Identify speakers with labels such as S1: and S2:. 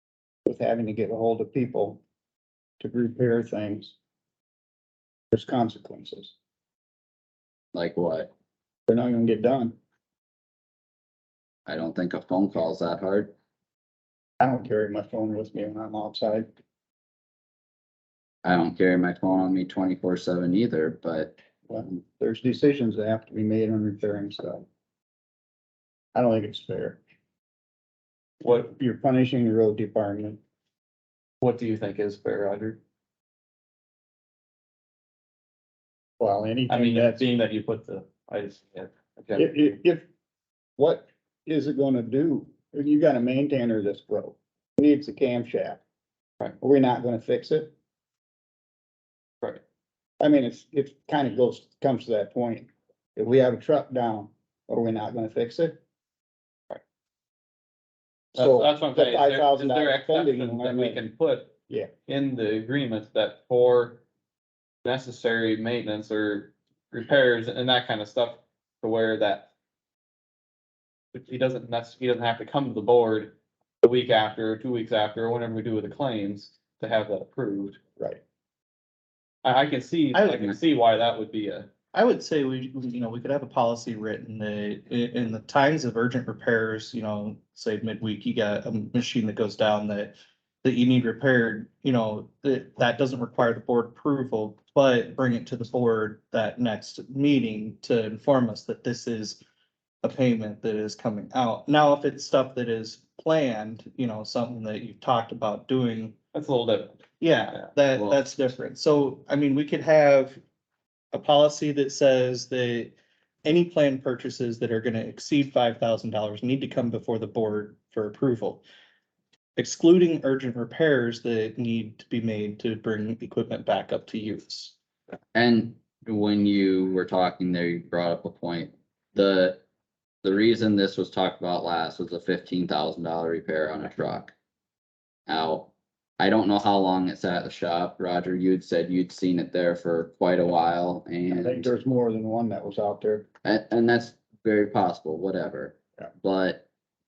S1: with having to get a hold of people to repair things, there's consequences.
S2: Like what?
S1: They're not gonna get done.
S2: I don't think a phone call's that hard.
S1: I don't carry my phone with me when I'm outside.
S2: I don't carry my phone on me twenty-four seven either, but
S1: Well, there's decisions that have to be made on repairing stuff. I don't think it's fair.
S3: what,
S1: You're punishing the road department.
S3: what do you think is fair, Roger?
S1: Well,
S3: I
S1: anything
S3: mean,
S1: that's, if,
S3: being that you put the, I just, yeah. okay.
S1: if, if, what is it gonna do? You got a maintainer that's broke, needs a camshaft.
S3: Right.
S1: Are we not gonna fix it?
S3: Right.
S1: I mean, it's, it kind of goes, comes to that point. If we have a truck down, are we not gonna fix it?
S3: Right. That's,
S1: So.
S3: that's what I'm
S1: the
S3: saying. Is there- Is
S1: $5,000
S3: there
S1: spending
S3: exceptions that
S1: limit-
S3: we can put?
S1: Yeah.
S3: In the agreement that for necessary maintenance or repairs and that kind of stuff to where that. He doesn't necess, he doesn't have to come to the board the week after, or two weeks after, or whenever we do with the claims to have that approved.
S1: Right.
S3: I, I can see,
S4: I
S3: I
S4: would-
S3: can see why that would be a,
S4: I would say we, we- you know, we could have a policy written that i- in the times of urgent repairs, you know, say midweek, you got a machine that goes down that. That you need repaired, you know, that, that doesn't require the board approval, but bring it to the board that next meeting to inform us that this is. A payment that is coming out. Now, if it's stuff that is planned, you know, something that you've talked about doing.
S3: that's a little different. Yeah,
S4: Yeah, that,
S2: well-
S4: that's different. So, I mean, we could have a policy that says that any planned purchases that are gonna exceed five thousand dollars need to come before the board for approval. Excluding urgent repairs that need to be made to bring equipment back up to use.
S2: And when you were talking there, you brought up a point. The, the reason this was talked about last was a fifteen thousand dollar repair on a truck. Now, I don't know how long it sat at the shop. Roger, you'd said you'd seen it there for quite a while
S1: I think
S2: and,
S1: there's more than one that was out there.
S2: and, and that's very possible, whatever.
S1: Yeah.
S2: But